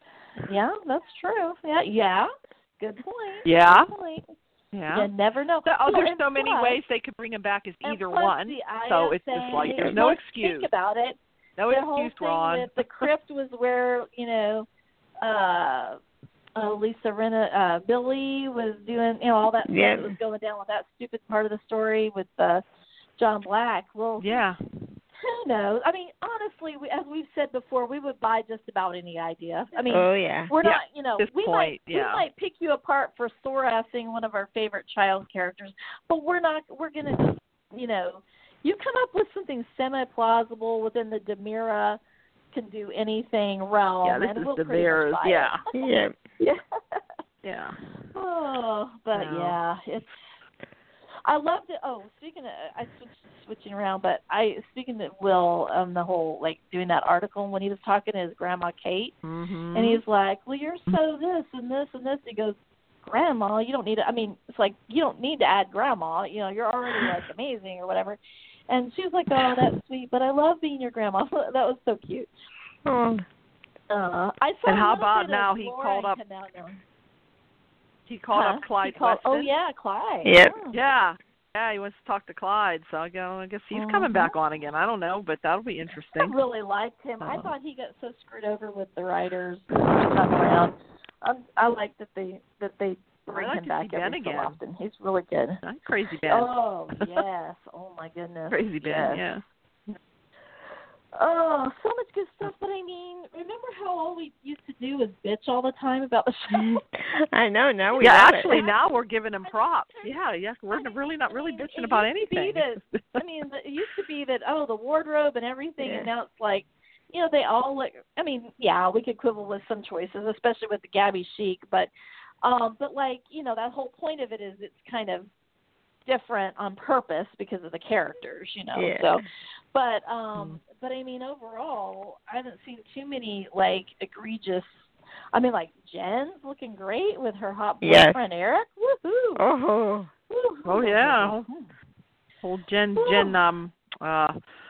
yeah, that's true. Yeah, yeah. Good point. Yeah, Good point. yeah. You never know. So, oh, Well, there's and so many plus- ways they could bring him back as And either plus one. the So ISA it's just like and there's no plus, excuse, Think about it. no the whole excuse, thing Ron. that the crypt was where you know, uh, uh Lisa Renna, uh, Billy was doing you know all that stuff Yeah. that was going down with that stupid part of the story with uh, John Black. Well, Yeah, who knows? I mean, honestly, we, as we've said before, we would buy just about any idea. I mean, oh yeah. we're Yeah, not, you know, this we point, might yeah. we might pick you apart for Sora being one of our favorite child characters, but we're not. We're gonna, just, you know, you come up with something semi plausible within the Demira can do anything realm. yeah. This and is we'll the pretty Bears. much buy it. Yeah, Yeah. yeah. yeah. Oh, but No. yeah, it's. I loved it. Oh, speaking of, I switched switching around, but I speaking of Will, um, the whole like doing that article when he was talking to his grandma Kate hmm and he's like, "Well, you're so this and this and this." He goes, grandma, you don't need to, I mean, it's like, you don't need to add grandma, you know, you're already like amazing or whatever. And she was like, oh, that's sweet, but I love being your grandma. that was so cute. Oh. Uh, I saw And how a little about bit now of he Laura called in up- Canal Road. He called Huh? up Clyde He called- Oh Weston. yeah, Clyde. Mm. Yep. Yeah. Yeah. Yeah, he wants to talk to Clyde, so I go- I guess he's coming Mhm. back on again. I don't know, but that'll be interesting. I really liked him. I Oh. thought he got so screwed over with the writers this time around. I, I like that they that they bring I'd like him to back see every Ben so again. often. He's really good. Not Crazy Ben. Oh yes. Oh my goodness. Crazy Ben, Yes. yeah. Oh, so much good stuff. But I mean, remember how all we used to do was bitch all the time about the Mm-hmm. show? I know. Now we yeah, love actually it. now we're giving him I mean, props. there's- Yeah, yeah, we're Oh, I mean, really not really I mean, it bitching about used to be anything. I mean, it used to be that oh, the wardrobe and everything, Yeah. and now it's like, you know, they all look. I mean, yeah, we could quibble with some choices, especially with the Gabby Chic, but, um, but like, you know, that whole point of it is it's kind of different on purpose because of the characters, you know. Yeah. So, but Mm-hmm. um, but I mean, overall, I haven't seen too many like egregious. I mean, like Jen's looking great with her hot Yes. boyfriend Eric. Woohoo! Oh. Woohoo. Oh, yeah. whole Jen Whew. Jen um uh